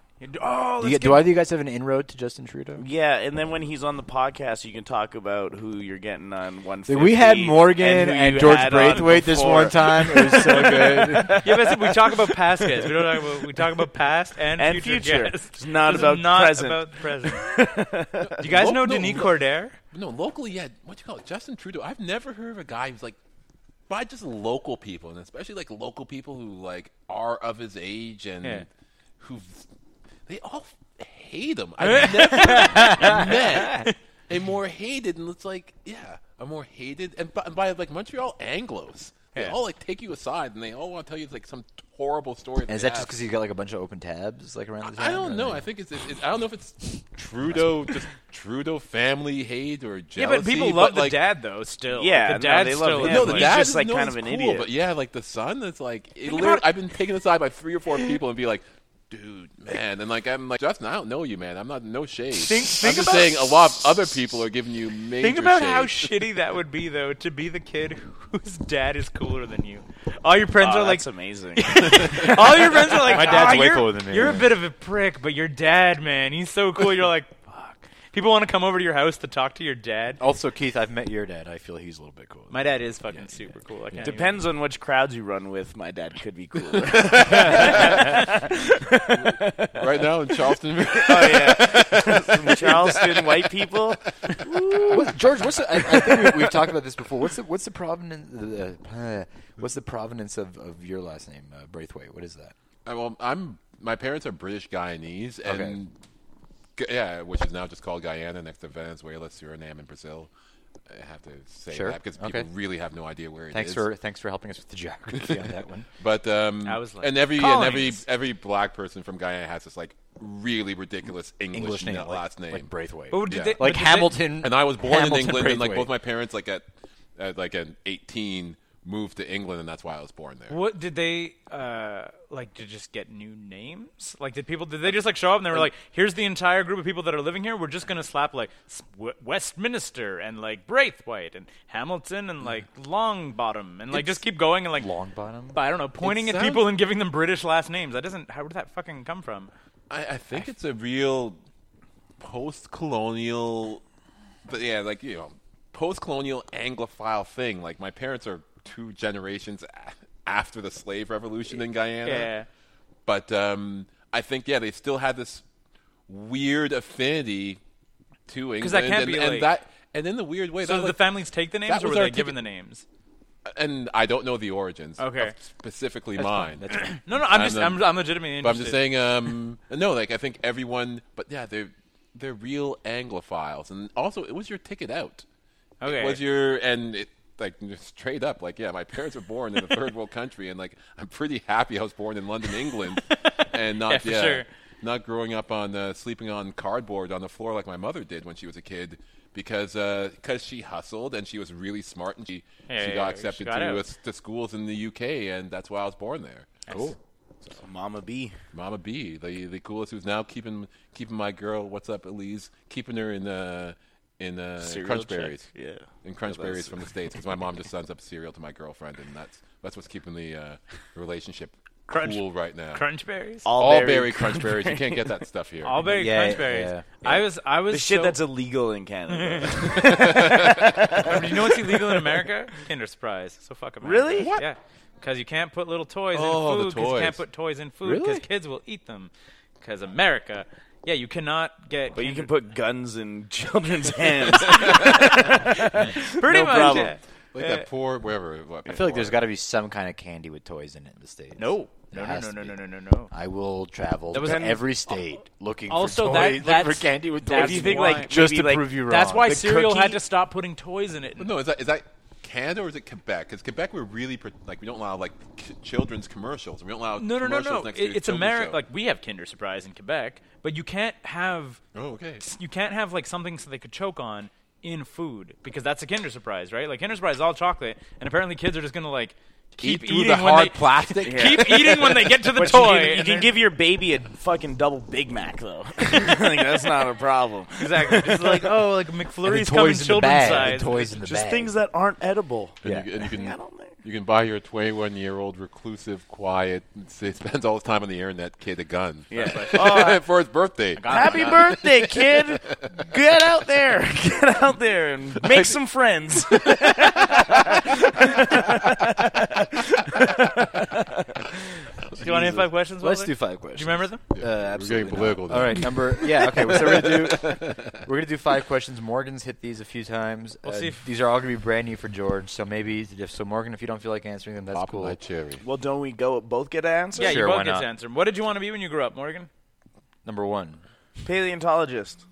Oh, Do, you, do either of you guys have an inroad to Justin Trudeau? Yeah, and then when he's on the podcast, you can talk about who you're getting on one. Like, we had Morgan and, and, who you George had on Braithwaite this before. one time. It was so good. Yeah, but we talk about past guests. We don't talk about we talk about past and, And future, future. guests. It's not This is about not present. about present. Do you guys Lo- know no, Denis lo- Cordair? No, locally, yeah. What you call it? Justin Trudeau. I've never heard of a guy who's like, by just local people, and especially like local people who like are of his age and Yeah. who they all hate him. I've never met a more hated, and it's like, yeah, a more hated, and by, and by like Montreal Anglo's. They Yeah. all like take you aside, and they all want to tell you like some horrible story. And is they that just have. because he's got like a bunch of open tabs like around the I don't know. I think it's, it's. I don't know if it's Trudeau, just Trudeau family hate or Yeah, jealousy. but people love the like, dad though. Still, Yeah, no, the dad they love still. No, him. Yeah, the but- dad He's just, like, no, kind it's of an cool, idiot. But yeah, like the son, it's like it about literally, it. I've been taken aside by three or four people and be like, dude, man, and like I'm like Justin, I don't know you, man. I'm not no shade. Think- I'm think just about- saying a lot of other people are giving you major. Think about shade. how shitty that would be though to be the kid whose dad is cooler than you. All your friends Oh, are like, that's amazing. all your friends are like, Ah, My dad's "Ah, way you're- cooler than me." You're a bit of a prick, but your dad, man, he's so cool. You're like, fuck. People want to come over to your house to talk to your dad. Also, Keith, I've met your dad. I feel he's a little bit cool. My dad is fucking super cool. I can't even- Depends on which crowds you run with. My dad could be cool. right now in Charleston. Oh yeah, Some Charleston white people. What- George, what's the, I, I think we, we've talked about this before. What's the what's the provenance? Uh, uh, what's the provenance of, of your last name, uh, Braithwaite? What is that? I- well, I'm my parents are British Guyanese, and G- yeah, which is now just called Guyana, next to Venezuela, Suriname, and Brazil. I have to say Sure. that because Okay. people really have no idea where it is. Thanks for thanks for helping us with the geography on that one. But um, I was like, and every colonies. and every every black person from Guyana has this like really ridiculous English, English name, na- like, last name, like Braithwaite, But Oh, did Yeah. they- Like but like did they- Hamilton. and I was born Hamilton in England, and like both Braithwaite. my parents, like at, at like at 18, moved to England, and that's why I was born there. What did they uh, like to just get new names? Like, did people did they just like show up and they were like, "Here's the entire group of people that are living here. We're just gonna slap like S- W- Westminster and like Braithwaite and Hamilton and like Longbottom and like just keep going and like Longbottom? But I don't know, pointing at sounds- people and giving them British last names. That doesn't. How did that fucking come from? I, I think it's a real post-colonial, but yeah, like you know, post-colonial Anglophile thing. Like my parents are two generations a- after the slave revolution in Guyana. Yeah. But um, I think yeah, they still had this weird affinity to England, that can't and, be, and like- that, and in the weird way So that did the like, families take the names, that or were was they our ticket- given the names? and I don't know the origins. Okay. of specifically mine. No, no, I'm I'm just, the- I'm, I'm legitimately But I'm interested. just saying, um, no, like I think everyone, but yeah, they're they're real Anglophiles, and also it was your ticket out. Okay. It was your and it like just straight up, like yeah, my parents were born in a third world country, and like I'm pretty happy I was born in London, England, and not Yeah, for sure. not growing up on uh, sleeping on cardboard on the floor like my mother did when she was a kid. Because uh 'cause she hustled and she was really smart and she, Yeah, she yeah, got yeah, accepted she got to, out. us- to schools in the UK and that's why I was born there. Cool. Mama B. Mama B, the the coolest, who's now keeping keeping my girl. What's up, Elise? Keeping her in uh in uh Cereal crunch berries. check, yeah. in crunch Yeah, berries that's- from the states because my mom just sends up cereal to my girlfriend, and that's that's what's keeping the uh, relationship Crunch- cool right now. crunch berries. All berry, crunch berries. You can't get that stuff here. All berry Yeah, crunch yeah, berries. yeah. I was, I was The shit so- that's illegal in Canada. Do you know what's illegal in America? Kinder Surprise. So fuck America. Really? What? Yeah. Because you can't put little toys Oh, in the food. 'cause you can't toys. put toys in food because Really? kids will eat them. Because America. Yeah, you cannot get. but you Kinder- can put guns in children's hands. pretty no much. problem. yeah. like that poor wherever. What, I feel like there's got to be some kind of candy with toys in it in the states. No. There No, no, has no, to no, be. no, no, no, no. I will travel That was to an- every state looking also for that- toys, looking that's- for candy with toys. that's If you think, why- like, just maybe, to like, prove you wrong. That's why The cereal had cookie- to stop putting toys in it. No, is that is that Canada or is it Quebec? Because Quebec, we're really pro- like we don't allow like k- children's commercials. We don't allow No, no, no, commercials no. Next It- to it's children's America. show. Like we have Kinder Surprise in Quebec, but you can't have oh okay. you can't have like something so they could choke on in food because that's a Kinder Surprise, right? Like Kinder Surprise is all chocolate, and apparently kids are just gonna like keep, Eat through eating the when hard they plastic. keep eating when they get to the But toy. you can, you and can they're- give your baby a fucking double Big Mac though. like, that's not a problem. exactly. It's like oh, like And the McFlurry's coming toys in the children's bag. size. and The toys in the Just bag. things that aren't edible. And, Yeah. you, and you I can don't think- you can buy your 21 year old reclusive, quiet, say, spends all his time on the internet kid a gun. Yeah. "Oh, for his birthday. Happy birthday, kid! Get out there, get out there, and make some friends. Do you want to hit five questions? Let's Walter? do five Do questions. you remember them? Uh, absolutely getting political not. now. All right, number yeah. Okay, so we're gonna do we're gonna do five questions. Morgan's hit these a few times. We'll Uh, see if- these are all gonna be brand new for George. So maybe if so, Morgan, if you don't feel like answering them, that's Pop cool. my cherry. well, don't we go both get an answer? Yeah, Sure, you why both get not? to answer 'em. What did you want to be when you grew up, Morgan? Number one. Paleontologist.